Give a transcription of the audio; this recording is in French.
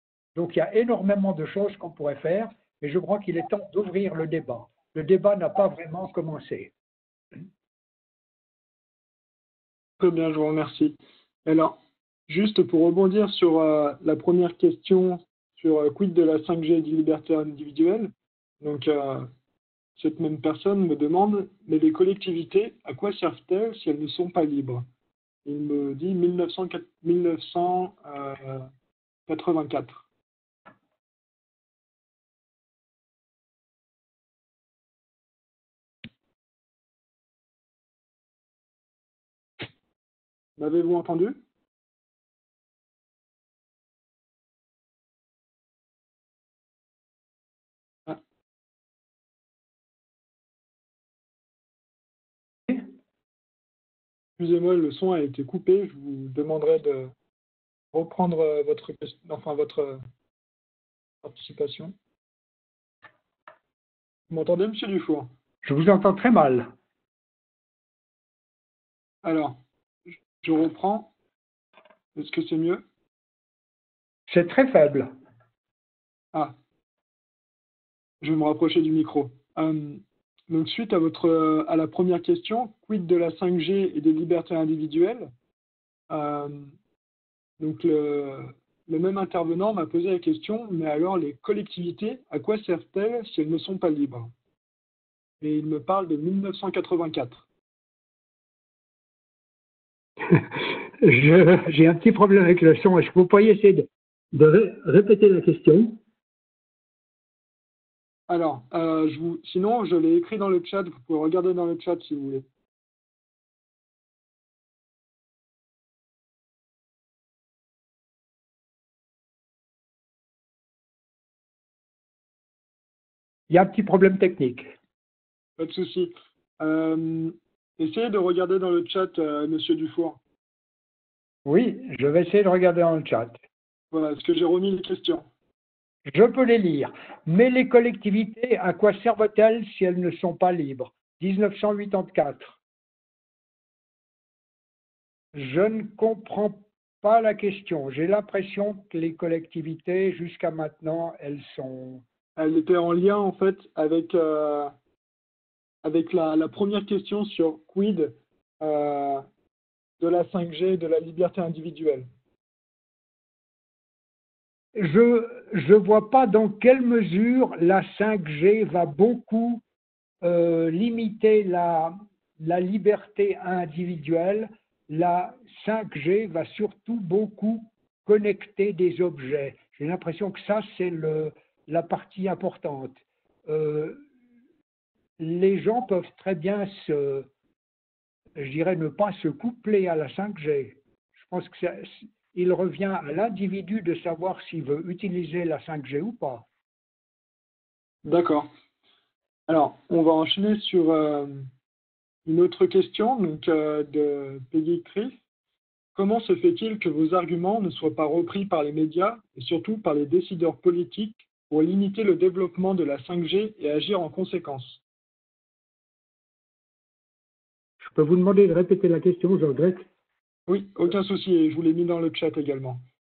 Donc il y a énormément de choses qu'on pourrait faire, et je crois qu'il est temps d'ouvrir le débat. Le débat n'a pas vraiment commencé. Très bien, je vous remercie. Alors, juste pour rebondir sur euh, la première question sur euh, quid de la 5G et des libertés individuelles, donc euh, cette même personne me demande, mais les collectivités, à quoi servent-elles si elles ne sont pas libres? Il me dit 1984. M'avez-vous entendu? Excusez-moi, le son a été coupé. Je vous demanderai de reprendre euh, votre, enfin, votre euh, participation. Vous m'entendez, Monsieur Dufour? Je vous entends très mal. Alors, je reprends. Est-ce que c'est mieux? C'est très faible. Ah. Je vais me rapprocher du micro. Euh, donc, suite à, votre, à la première question, quid de la 5G et des libertés individuelles euh, Donc, le, le même intervenant m'a posé la question, mais alors les collectivités, à quoi servent-elles si elles ne sont pas libres? Et il me parle de 1984. J'ai un petit problème avec le son. Est-ce que vous pourriez essayer de, répéter la question? Alors, euh, je vous, sinon, je l'ai écrit dans le chat. Vous pouvez regarder dans le chat si vous voulez. Il y a un petit problème technique. Pas de souci. Euh, Essayez de regarder dans le chat, euh, Monsieur Dufour. Oui, je vais essayer de regarder dans le chat. Voilà, est-ce que j'ai remis les questions? Je peux les lire. Mais les collectivités, à quoi servent-elles si elles ne sont pas libres? 1984. Je ne comprends pas la question. J'ai l'impression que les collectivités, jusqu'à maintenant, elles sont. Elles étaient en lien, en fait, avec. Euh, la, première question sur quid euh, de la 5G de la liberté individuelle. Je ne vois pas dans quelle mesure la 5G va beaucoup euh, limiter la, liberté individuelle. La 5G va surtout beaucoup connecter des objets. J'ai l'impression que ça, c'est la partie importante. Euh, les gens peuvent très bien je dirais, ne pas se coupler à la 5G. Je pense qu'il revient à l'individu de savoir s'il veut utiliser la 5G ou pas. D'accord. Alors, on va enchaîner sur euh, une autre question donc, euh, de Peggy Chris. Comment se fait-il que vos arguments ne soient pas repris par les médias et surtout par les décideurs politiques pour limiter le développement de la 5G et agir en conséquence? Peux vous demander de répéter la question, je regrette. Oui, aucun souci, je vous l'ai mis dans le chat également.